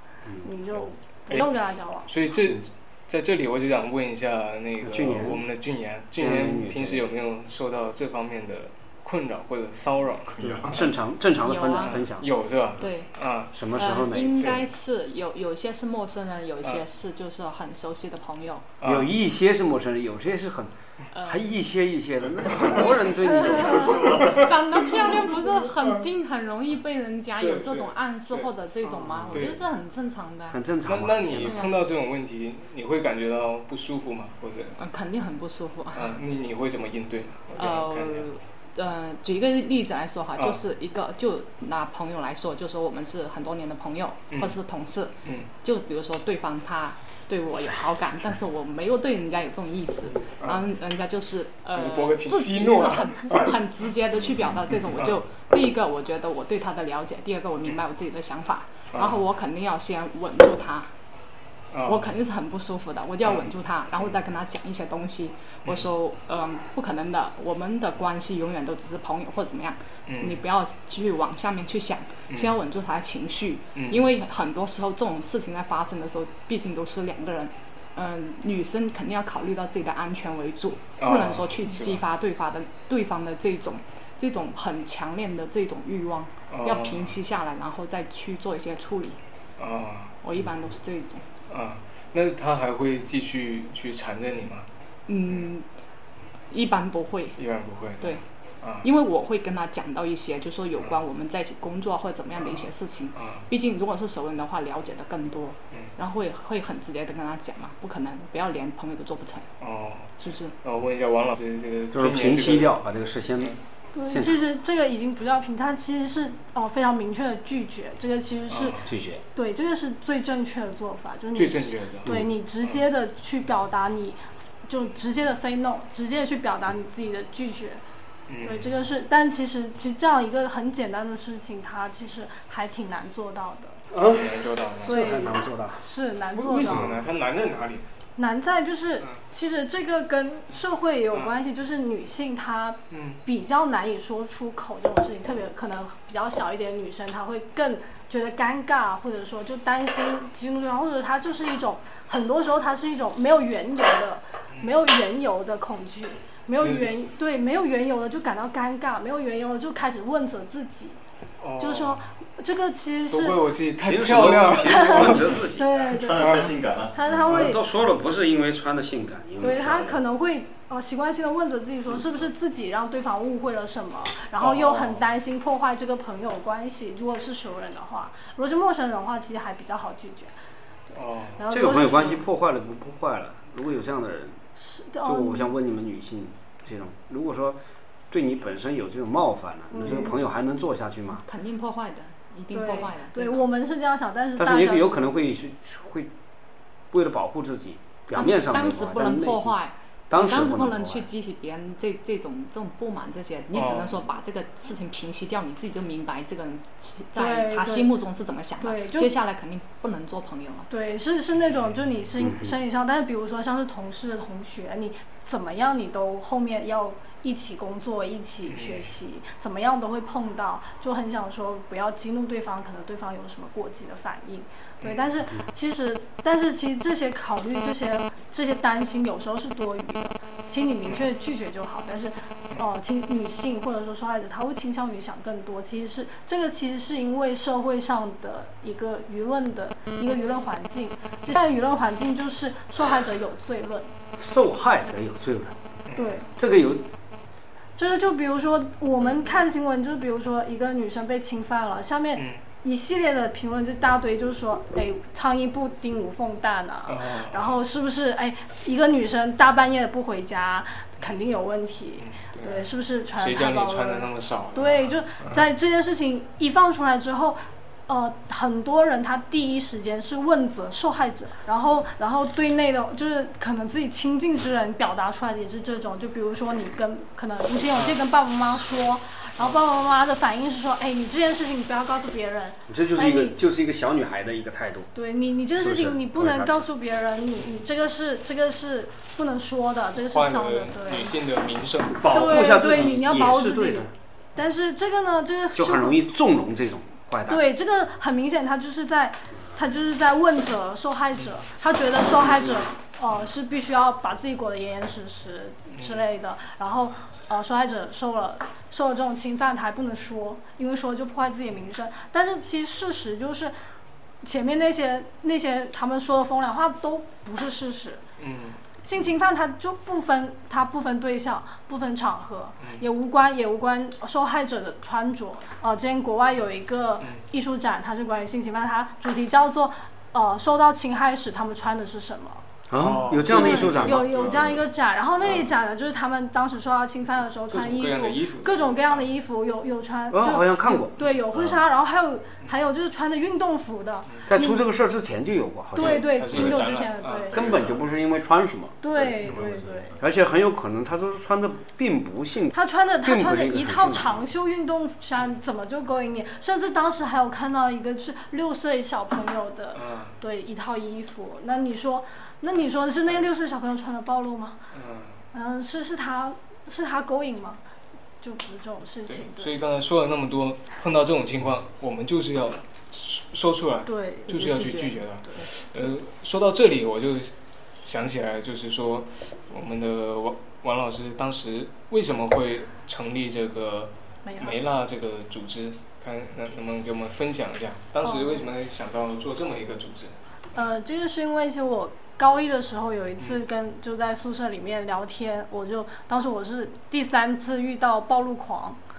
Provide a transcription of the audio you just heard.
你就不用跟他交往。所以这在这里我就想问一下那个嗯俊嗯妍我们的俊妍，俊妍妍平时有没有受到这方面的困扰或者骚扰？嗯嗯正常正常的分有啊分享，有是吧？对，啊，什么时候呃哪一应次？该是有有些是陌生人，有些是就是很熟悉的朋友。啊有一些是陌生人，有些是很，呃还一些一些的，那很多人对你 有长得漂亮不是很近，很容易被人家有是这种暗示是或者这种吗？我对觉得这很正常的，嗯很正那常嘛。那天你哪碰到这种问题，你会感觉到不舒服吗？或者嗯，肯定很不舒服。啊，你你会怎么应对？我想呃看一下。，呃，举一个例子来说哈，啊就是一个就拿朋友来说，就说我们是很多年的朋友嗯或者是同事，嗯就比如说对方他对我有好感，但是我没有对人家有这种意思，然后人家就是呃就是播个挺自息己是怒啊很很直接的去表达这种，我就第一个我觉得我对他的了解，第二个我明白我自己的想法，然后我肯定要先稳住他，啊，我肯定是很不舒服的，我就要嗯稳住他，然后再跟他讲一些东西。我说，嗯，不可能的，我们的关系永远都只是朋友或者怎么样，嗯你不要去往下面去想，先稳住他的情绪，嗯因为很多时候这种事情在发生的时候，毕竟都是两个人。嗯，女生肯定要考虑到自己的安全为主，啊不能说去是吧激发对方的对方的这种这种很强烈的这种欲望，要哦平息下来，然后再去做一些处理。啊我一般都是这种。啊，那他还会继续去缠着你吗？嗯，一般不会，一般不会。对，啊因为我会跟他讲到一些，就说有关我们在一起工作或者怎么样的一些事情。啊毕竟如果是熟人的话，了解的更多嗯，然后会会很直接的跟他讲嘛，不可能，不要连朋友都做不成，哦，是不是？那我问一下王老师，这个就是俊平妍这息个掉，把这个事先对，现场其实这个已经不叫评，它其实是哦非常明确的拒绝，这个其实是、啊拒绝。对，这个是最正确的做法，就是你最正确的。嗯对你直接的去表达你，就直接的 say no，直接的去表达你自己的拒绝。对，嗯这个是，但其实其实这样一个很简单的事情，它其实还挺难做到的，很难做到的。这对还难做到。是难为做为什到么。呢？它难在哪里？难在就是嗯，其实这个跟社会也有嗯关系，就是女性她嗯比较难以说出口这种事情，特别可能比较小一点的女生，她会更觉得尴尬，或者说就担心激怒对方，或者她就是一种很多时候她是一种没有缘由的、没有缘由的恐惧，没有嗯缘对没有缘由的就感到尴尬，没有缘由的就开始问责自己，哦，就是说这个其实不是会，我自己太凭什漂么亮了。凭什么问责自己？对穿对，的太性感了，她她我会嗯都说了，不是因为穿的嗯性感，因为对他可能会呃习惯性的问着自己说，是不是自己让对方误会了什哦么，然后又很担心破坏这个朋友关系。如果是熟人的话，如果是陌生人的话，其实还比较好拒绝。哦，然后这如个果朋友是关系破坏了不破坏了？如果有这样的人，是就哦我想问你们女性这种，如果说对你本身有这种冒犯了，那这个朋友还能做下去吗？肯定破坏的，一定对破坏的。对的我们是这样想，但是嗯大但家是也有可能会去会为了保护自己，表面上当没当时有啊不能破，坏，但你是内当心当时时不能能去破坏激起别人这这种这种不满这些，你只哦能说把这个事情平息掉，你自己就明白这个人其对在他对心目中是怎么想的，对就接下来肯定不能做朋友了。对是是那种就你身身体上，但是比如说像是同事的同学，你怎么样你都后面要一起工作、一起学习，怎么样都会碰到，就很想说不要激怒对方，可能对方有什么过激的反应。嗯对，但是其实，但是其实这些考虑、这些这些担心，有时候是多余的。其实你明确拒绝就好。但是，哦、呃，倾女性或者说受害者，她会倾向于想更多。其实是这个，其实是因为社会上的一个舆论的一个舆论环境。现在舆论环境就是受害者有罪论，受害者有罪吗？对，这个有就是就比如说我们看新闻，就是比如说一个女生被侵犯了，下面嗯一系列的评论就一大堆，就是说，哎，苍蝇不叮无缝蛋啊，啊，然后是不是哎，一个女生大半夜不回家，肯定有问题，嗯对，是不是传谁染叫太你暴穿的了那？么少？对，就在这件事情一放出来之后，呃，很多人他第一时间是问责受害者，然后然后对内的，就是可能自己亲近之人表达出来的也是这种，就比如说你跟可能吴先勇这跟爸爸妈妈说，然后爸爸妈妈的反应是说，哎，你这件事情你不要告诉别人，这就是一个哎你就是一个小女孩的一个态度。对你你这个事是不情是你不能告诉别人，你你这个是这个是不能说的，这个是换脏的了，女对。性的名声，保护一下自对己对你要保护也是自己对的，但是这个呢，这个就很容易纵容这种坏蛋。对，这个很明显，他就是在，他就是在问责受害者，他觉得受害者，呃，是必须要把自己裹得严严实实嗯之类的，然后，呃，受害者受了受了这种侵犯，他还不能说，因为说就破坏自己的名声。但是其实事实就是，前面那些那些他们说的风凉话都不是事实，嗯，性侵犯它就不分它不分对象、不分场合，嗯也无关也无关受害者的穿着。呃，之前国外有一个艺术展，它是关于性侵犯，它主题叫做呃受到侵害时他们穿的是什么。啊，有这样的艺术展吗有？有这样一个展，然后那里展的就是他们当时受到侵犯的时候各穿种衣各样的衣服，服，各种各样的衣服，有有穿啊，好就像看过，对有婚纱，然后还有还有就是穿的运动服的，在出这个事儿之前就有过，好像对对，它是一个挺久展之前览的啊，对根本就不是因为穿什么，对有没有对这种对。而且很有可能他都是穿的并不性他穿的他并不穿是的一个一很套性感长袖运动衫，怎么就勾引你？甚至当时还有看到一个是六岁小朋友的，嗯对一套衣服。那你说，那你说是那个六岁小朋友穿的暴露吗？嗯。嗯，是是他是他勾引吗？就不是这种事情，对，所对以刚才说了那么多，碰到这种情况，我们就是要说出来，对就是要去拒绝拒绝它。呃，说到这里，我就想起来，就是说我们的王王老师当时为什么会成立这个没有。梅辣这个组织？看能能不能给我们分享一下，当时为什么会想到做这么一个组织？呃，这个是因为其实我高一的时候有一嗯次跟就在宿舍里面聊天，我就当时我是第三次遇到暴露狂，